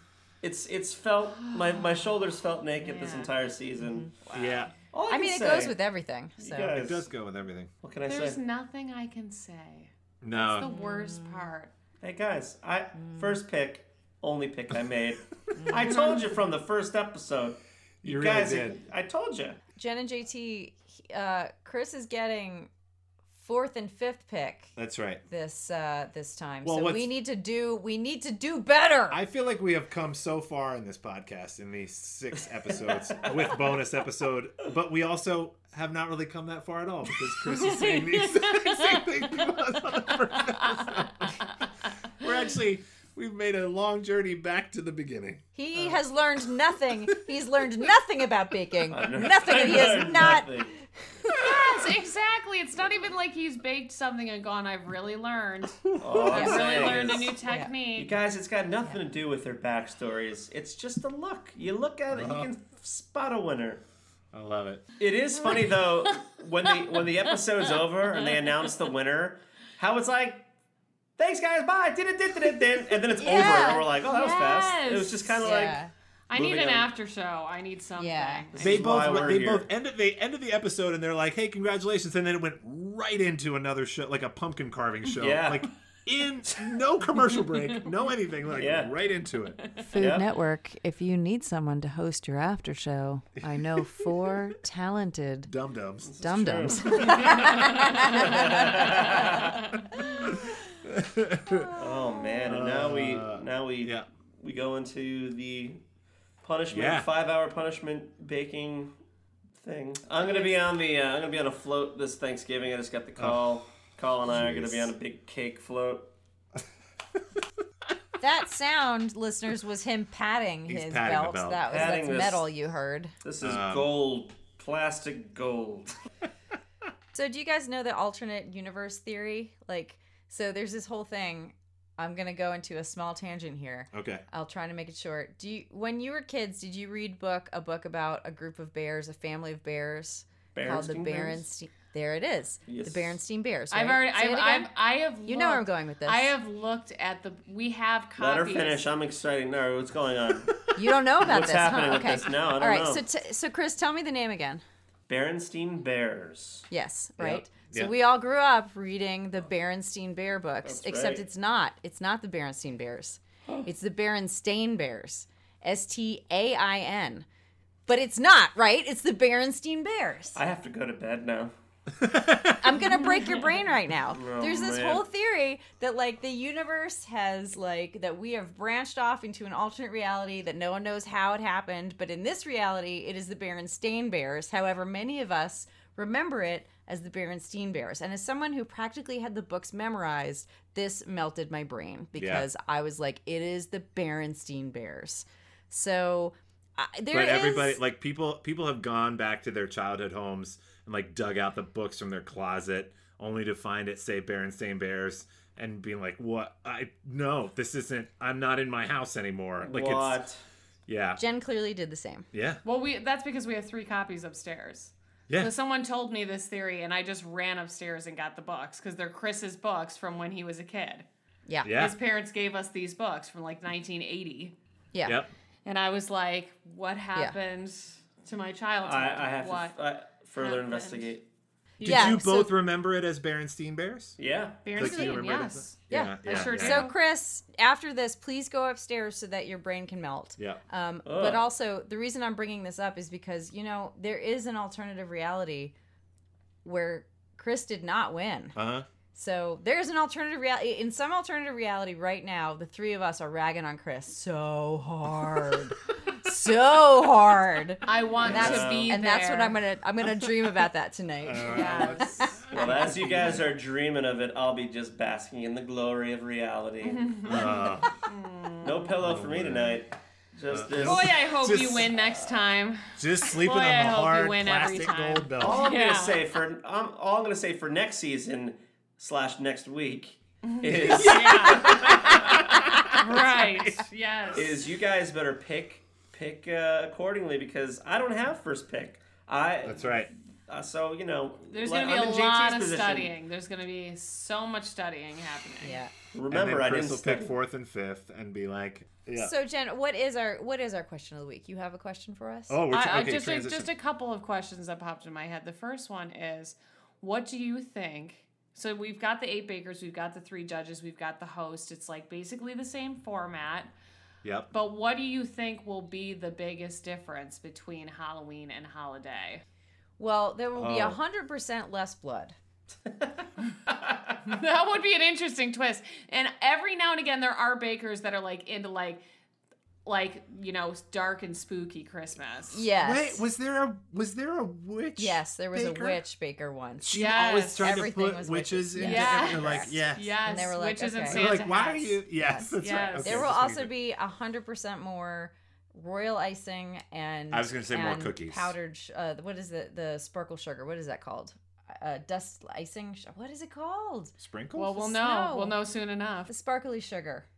It's it's felt my my shoulders felt naked this Man. entire season. Yeah. All I, Mm-hmm. I mean, it can goes say- with everything. you So guys- It does go with everything. What can I Mm. There's say? nothing I can say. It's the No. worst part. hey guys, I Mm. first pick, only pick I made. Mm-hmm. I told you from the first episode. You really guys, did. I told you. Jen and JT, he- uh, Chris is getting fourth and fifth pick That's right. this uh, this time. Well, so what's- we need to do we need to do better. I feel like we have come so far in this podcast in these six episodes with bonus episode, but we also have not really come that far at all because Chris is saying the exact same thing to us on the first episode. We're actually we've made a long journey back to the beginning. he has learned nothing. He's learned nothing about baking. Nothing. I He is learned not. nothing. Yes, exactly. It's not even like he's baked something and gone. I've really learned. All Oh, I'm I've really saying learned a is- new You technique. guys, it's got nothing to do with their backstories. It's just a look. You look at it, you can spot a winner. I love it. It is funny though when the when the episode's over and they announce the winner, how it's like, thanks guys, bye, did it, did it, did and then it's over, Yeah. and we're like, oh, that was fast. It was Yes. just kind of Yeah. like, I need Moving an on. after show. I need something. Yeah. They is why both we're they here. both ended they ended the episode and they're like, "Hey, congratulations!" And then it went right into another show, like a pumpkin carving show, Yeah. like in no commercial break, no anything, like Yeah. right into it. Food Yep. Network, if you need someone to host your after show, I know four talented Dum dums. dum dums. oh man, and now we now we yeah. we go into the punishment Yeah. five hour punishment baking thing. I'm gonna be on the uh, I'm gonna be on a float this Thanksgiving. I just got the call. Carl and I are gonna be jeez. on a big cake float. that sound, listeners, was him patting He's his patting the belt. belt. That was Patting that's this- metal you heard. This is Um, gold, plastic gold. So do you guys know the alternate universe theory? Like, so there's this whole thing. I'm gonna go into a small tangent here. Okay. I'll try to make it short. Do you, when you were kids, did you read book a book about a group of bears, a family of bears called the Berenstain Bears? Berenstein? There it is, Yes. the Berenstein Bears. I've right? already. Say I've, it I've. again. I have. You know where I'm looked- going with this. I have looked at the. We have Let her copies. finish. I'm excited. No, what's going on? You don't know about What's this, happening huh? with Okay. this? No, I don't All right. know. So, t- so Chris, tell me the name again. Berenstein Bears. Yes, right. So yeah. we all grew up reading the Berenstain Bear books, That's except right. it's not. It's not the Berenstain Bears. It's the Berenstain Bears. S T A I N. But it's not, right? It's the Berenstain Bears. I have to go to bed now. I'm gonna break your brain right now. Oh, There's this man. whole theory that like the universe has like that we have branched off into an alternate reality that no one knows how it happened, but in this reality, it is the Berenstain Bears. However, many of us remember it as the Berenstain Bears, and as someone who practically had the books memorized, this melted my brain because I was like, it is the Berenstain Bears. So. I, there but everybody is- like people people have gone back to their childhood homes and like dug out the books from their closet only to find it say Berenstain Bears and being like, What I no, this isn't I'm not in my house anymore. Like what? it's yeah. Jen clearly did the same. Yeah. Well, we that's because we have three copies upstairs. Yeah. So someone told me this theory, and I just ran upstairs and got the books because they're Chris's books from when he was a kid. Yeah. Yeah. His parents gave us these books from like 1980, Yeah. Yep. and I was like, "What happened to my childhood? I, I have what?" to f- uh, I further happened? investigate. Did Yeah, you so- both remember it as Berenstain Bears? Yeah. Like, do you Berenstain, remember it as- yes. Yeah, I sure do. So, Chris, after this, please go upstairs so that your brain can melt. Yeah. Oh. Um, Ugh. but also, the reason I'm bringing this up is because, you know, there is an alternative reality where Chris did not win. Uh huh. So, there's an alternative reality. In some alternative reality right now, the three of us are ragging on Chris so hard. so hard. I want And that's, to be and there. that's what I'm going to I'm going to dream about that tonight. Yes. Well, as you guys are dreaming of it, I'll be just basking in the glory of reality. Uh, no pillow for me tonight. Just this. Boy, I hope Just- you win next time. just sleeping Boy, on the I hope you hard win every plastic time. gold belt. All I'm Yeah. gonna say for I'm, all I'm gonna say for next season slash next week Mm-hmm. is right. Yes. is you guys better pick pick uh, accordingly because I don't have first pick. I That's right. Uh, so you know There's like, going to I'm be a in JT's lot of position. studying. There's going to be so much studying happening. Yeah. Remember, I and then didn't Chris will pick study. fourth and fifth and be like, yeah. So Jen, what is our what is our question of the week? You have a question for us? oh, we're I, tra- I okay. just, a, transition. just a couple of questions that popped in my head. The first one is what do you think? So we've got the eight bakers, we've got the three judges, we've got the host. It's like basically the same format. yep. But what do you think will be the biggest difference between Halloween and holiday? Well, there will be Oh. a hundred percent less blood. that would be an interesting twist. And every now and again, there are bakers that are like into like, like you know, dark and spooky Christmas. Yes. Wait, was there a was there a witch? yes, there was baker? a witch baker once. She Yes. always tried to Everything put was witches, witches. into Yes. everything. Like, yes. Yes. And they were like, witches and okay. They're Santa like, why are hats. you? Yes, that's right. Yes. Okay, there will just making also sure. be a hundred percent more royal icing and I was gonna say more and cookies. powdered. sh- Uh, what is the the sparkle sugar? What is that called? Uh, dust icing. sh- What is it called? sprinkles. Well, we'll know. Snow. We'll know soon enough. The sparkly sugar.